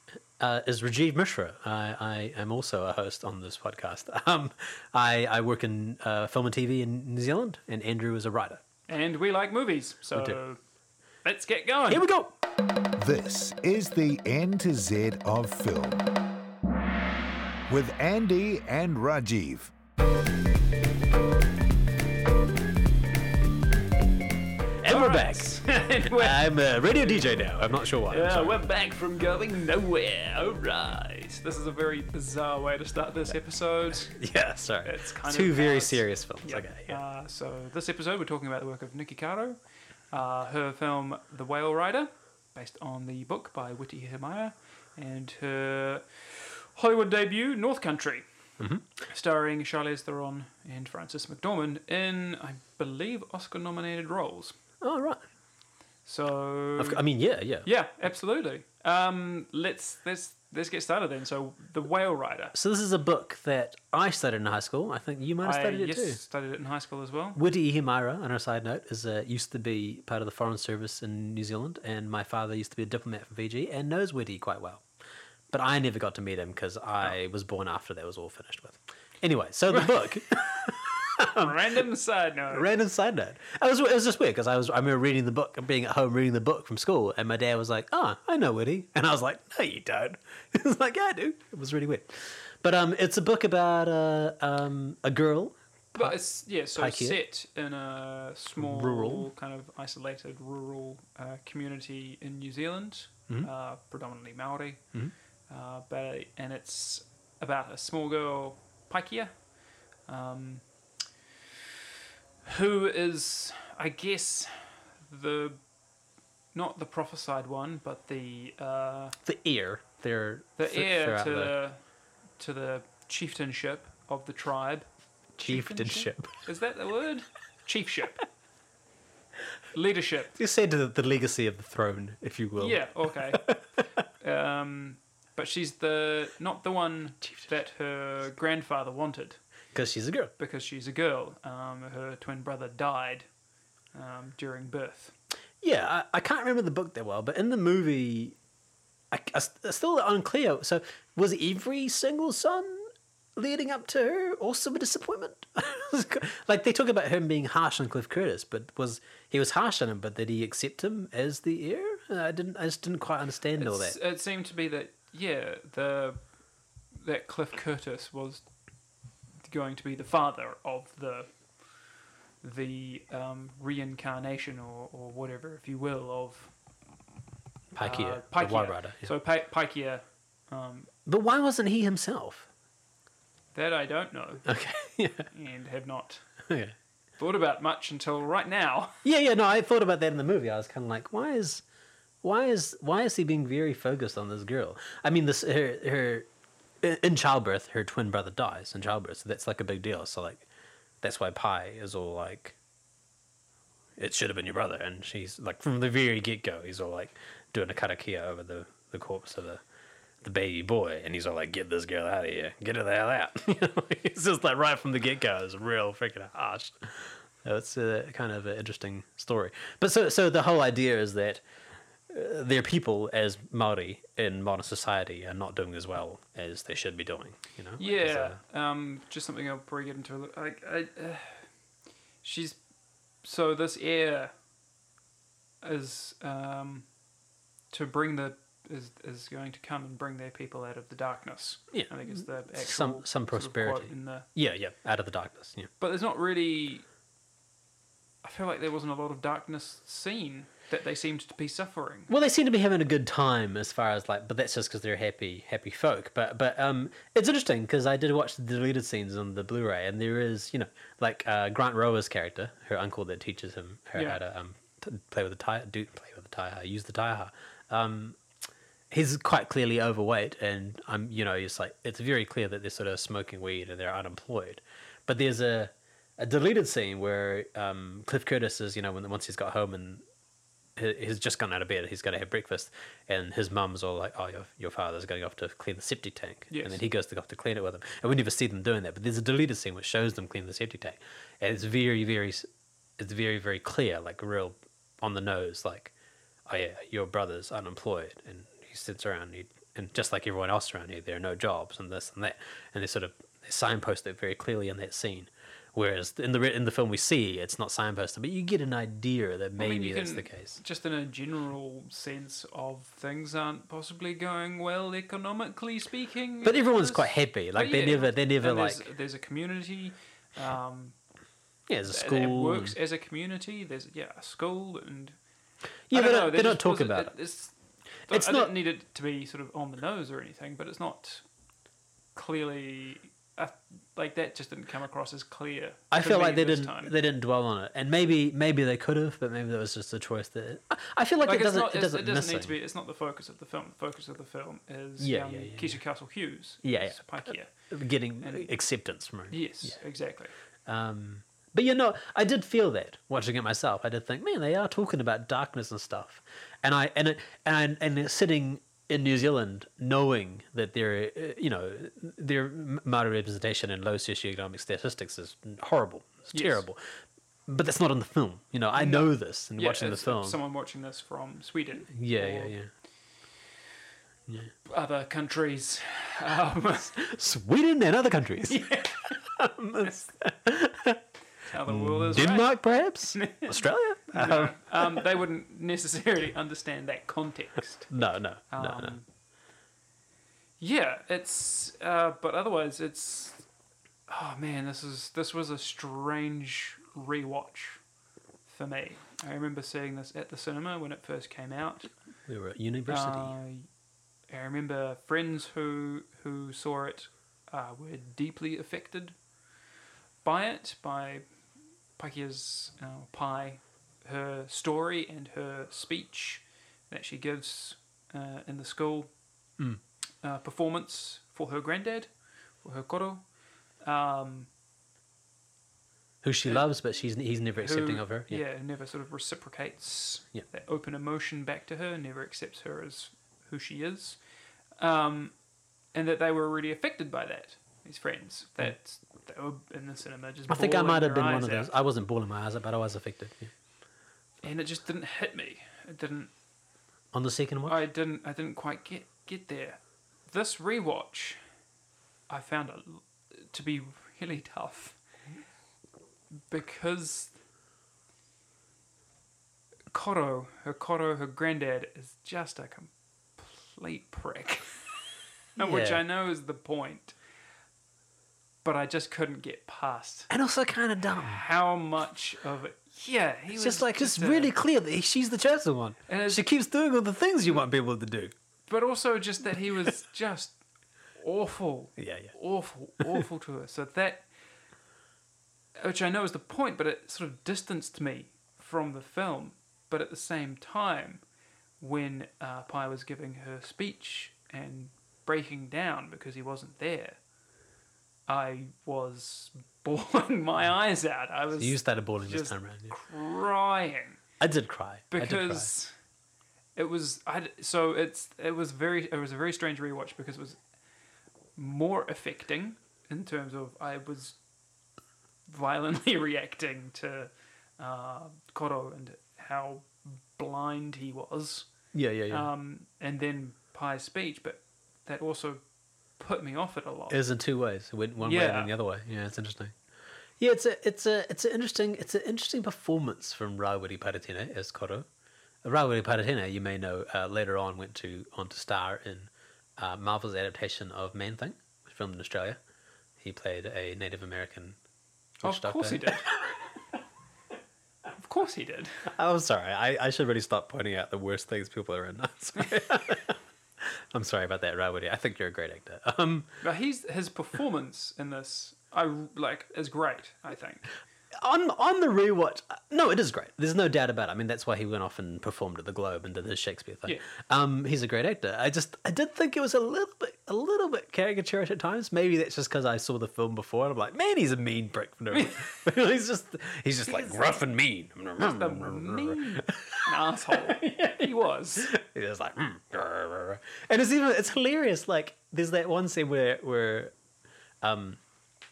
uh, is Rajiv Mishra. I, I am also a host on this podcast. Um, I, I work in uh, film and TV in New Zealand, and Andrew is a writer. and we like movies, so do. let's get going. Here we go. This is the N to Z of film with Andy and Rajiv. And All we're right. back. And we're I'm a radio DJ now. I'm not sure why. I'm Yeah, sorry. we're back from going nowhere. All right. This is a very bizarre way to start this episode. yeah, sorry. It's kind Two of very ours. serious films. Okay. Yeah. Uh, so, this episode, we're talking about the work of Nikki Caro, uh, her film The Whale Rider, based on the book by Witty Himaya, and her Hollywood debut, North Country, Mm-hmm. starring Charlize Theron and Frances McDormand in, I believe, Oscar nominated roles. All right. So, I've got- I mean, yeah, yeah. Yeah, absolutely. Um, let's let's let's get started then. So the Whale Rider. So this is a book that I studied in high school. I think you might have studied I it yes, too. studied it in high school as well. Woody Ihimara, on a side note, is uh, used to be part of the Foreign Service in New Zealand, and my father used to be a diplomat from Fiji and knows Woody quite well. But I never got to meet him because I Oh. was born after that was all finished with. Anyway, so the book, Um, Random side note. random side note, I was, it was just weird because I was I remember reading the book, being at home reading the book from school, and my dad was like, "Ah, I know Woody," and I was like, "No, you don't." He was like, "Yeah, I do." It was really weird, but um, it's a book about uh, um, a girl But it's yeah, so Pike here. set in a small, Rural. kind of isolated rural uh, community in New Zealand, uh, predominantly Maori. Uh, but and it's about a small girl, Paikia, um, who is, I guess, the not the prophesied one, but the uh, the ear. They're the th- heir throughout to the- the to the chieftainship of the tribe. chieftainship. Is that the word? Chiefship. Leadership. You said the, the legacy of the throne, if you will. Yeah, okay. Um, but she's the not the one that her grandfather wanted Because she's a girl. because she's a girl. Um, her twin brother died um, during birth. Yeah, I, I can't remember the book that well, but in the movie, I, I s- it's still unclear. So, was every single son leading up to her also a disappointment? like, they talk about him being harsh on Cliff Curtis, but was he was harsh on him, but did he accept him as the heir? I didn't. I just didn't quite understand all that. It's- It seemed to be that yeah, the that Cliff Curtis was going to be the father of the the um, reincarnation or, or whatever, if you will, of Paikia, Uh, the White Rider. yeah. So pa- Paikia, um, but why wasn't he himself? that I don't know Okay. yeah. and have not Okay. thought about much until right now. Yeah, yeah, no, I thought about that in the movie. I was kind of like, why is, why is, why is he being very focused on this girl? I mean, this her her i- in childbirth, her twin brother dies in childbirth, so that's like a big deal. So like, that's why Pi is all like, it should have been your brother, and she's like from the very get go, he's all like doing a karakia over the the corpse of the. The baby boy, and he's all like, "Get this girl out of here! Get her the hell out!" You know, it's just like right from the get go. It's real freaking harsh. Uh, It's a kind of an interesting story. But so, so the whole idea is that uh, their people as Maori in modern society are not doing as well as they should be doing. You know? Like, there's Yeah, um, just something I'll probably get into. a li- Like, I, uh, she's so this heir is um, to bring the is is going to come and bring their people out of the darkness. Yeah. I think it's the actual Some- some sort of quote prosperity. in the, a- yeah, yeah. Out of the darkness. Yeah. but there's not really. I feel like there wasn't a lot of darkness seen that they seemed to be suffering. Well, they seem to be having a good time as far as like, but that's just because they're happy, happy folk. But but um, it's interesting because I did watch the deleted scenes on the Blu-ray, and there is you know like uh, Grant Rower's character, her uncle that teaches him her Yeah. how to um t- play with the tie, do play with the taiha, use the taiha. Um, he's quite clearly overweight, and I'm you know it's like it's very clear that they're sort of smoking weed and they're unemployed. But there's a a deleted scene where um, Cliff Curtis is you know when once he's got home and he- he's just gone out of bed. He's got to have breakfast, and his mum's all like, "Oh, your, your father's going off to clean the septic tank," Yes. and then he goes to go off to clean it with him. And we never see them doing that, but there's a deleted scene which shows them clean the septic tank, and it's very, very, s- it's very, very clear, like real on the nose, like, "Oh yeah, your brother's unemployed," and he sits around, and, he, and just like everyone else around here, there are no jobs and this and that, and they sort of they signpost it very clearly in that scene. Whereas in the re- in the film we see, it's not signposted, but you get an idea that I maybe mean, you that's the can- case. Just in a general sense of things aren't possibly going well economically speaking. But everyone's There's- quite happy. Like but they yeah. never, they never And like there's, there's a community. Um, yeah, there's a that- school. that works and- as a community. There's yeah, a school and yeah, I they don't don't, know, they there don't just talk wasn't- about it. It's, It's I not- didn't need it to be sort of on the nose or anything, but it's not clearly I, like that. Just didn't come across as clear. I to feel me like they this didn't, time. they didn't dwell on it, and maybe, maybe they could have, but maybe that was just a choice that. I, I feel like, like it it's doesn't, not, it it's- doesn't, it doesn't need to missing. be. It's not the focus of the film. The focus of the film is Yeah, um, yeah, yeah, Keisha Castle Hughes. Yeah, yeah. Uh, Pikeia. getting and- acceptance from it. Yes, exactly. Um, but you know, I did feel that watching it myself. I did think, man, they are talking about darkness and stuff, and I and it, and I, and it's sitting in New Zealand, knowing that their uh, you know their Maori representation and low socioeconomic statistics is horrible, it's Yes. terrible. But that's not in the film. You know, I know this, and Yeah, watching the it's film, Someone watching this from Sweden. yeah, or yeah, yeah. Other countries. Um, Sweden and other countries, how the world Mm. is. right. Denmark, perhaps Australia. Um, um, they wouldn't necessarily understand that context. no, no, no, Um, no. Yeah, it's. Uh, but otherwise, it's. Oh man, this is this was a strange rewatch for me. I remember seeing this at the cinema when it first came out. We were at university. Uh, I remember friends who who saw it uh, were deeply affected by it, by Pakia's uh, Pi, her story and her speech that she gives uh, in the school uh, performance for her granddad, for her koro. Um, who she loves, but she's he's never accepting who- of her. Yeah. never sort of reciprocates Yeah. that open emotion back to her, never accepts her as who she is. Um, and that they were really affected by that, these friends, that they were in the cinema just Mm. I think I bawling might their have been one eyes of out. those. I wasn't bawling my eyes out, but I was affected. yeah. And it just didn't hit me. It didn't, On the second one, I didn't, I didn't quite get, get there. This rewatch, I found it to be really tough because Koro, her Koro, her granddad is just a complete prick, which Yeah. I know is the point, but I just couldn't get past and also kind of dumb. how much of it. Yeah, he It's was just like it's a- really clear that he- she's the chosen one. And it's- She keeps doing all the things you want people to do. but also just that he was just awful. Yeah, yeah. Awful, awful to her. So that, which I know is the point, but it sort of distanced me from the film. But at the same time, when uh, Pi was giving her speech and breaking down because he wasn't there, I was bawling my eyes out. I was You started bawling this just time around. Yeah. crying I did cry. I did cry. because it was I d- so it's it was very it was a very strange rewatch because it was more affecting in terms of I was violently reacting to uh, Koro and how blind he was Yeah, yeah, yeah. um, and then Pi's speech but that also put me off it a lot It was in two ways. It went one way and Yeah. then the other way. Yeah, it's interesting. Yeah, it's a it's a it's an interesting it's an interesting performance from Rawiri Paratene as Koro. Rawiri Paratene, you may know, uh, later on went to on to star in uh, Marvel's adaptation of Man Thing, which filmed in Australia. He played a Native American. of witch doctor. course he did of course he did I'm sorry. I, I should really stop pointing out the worst things people are in. I'm sorry, I'm sorry about that, Rawiri. I think you're a great actor. Um, but he's his performance in this I like is great I think on on the rewatch, uh, no, it is great. There's no doubt about it. I mean, that's why he went off and performed at the Globe and did his Shakespeare thing. Yeah. Um, he's a great actor. I just I did think it was a little bit a little bit caricaturish at times. Maybe that's just because I saw the film before and I'm like, man, he's a mean prick. No, he's just he's just like rough and mean. The mean asshole. Mm-hmm. He was. It's just like, "Mm, grr, grr, grr." and it's even it's hilarious. Like there's that one scene where where, um,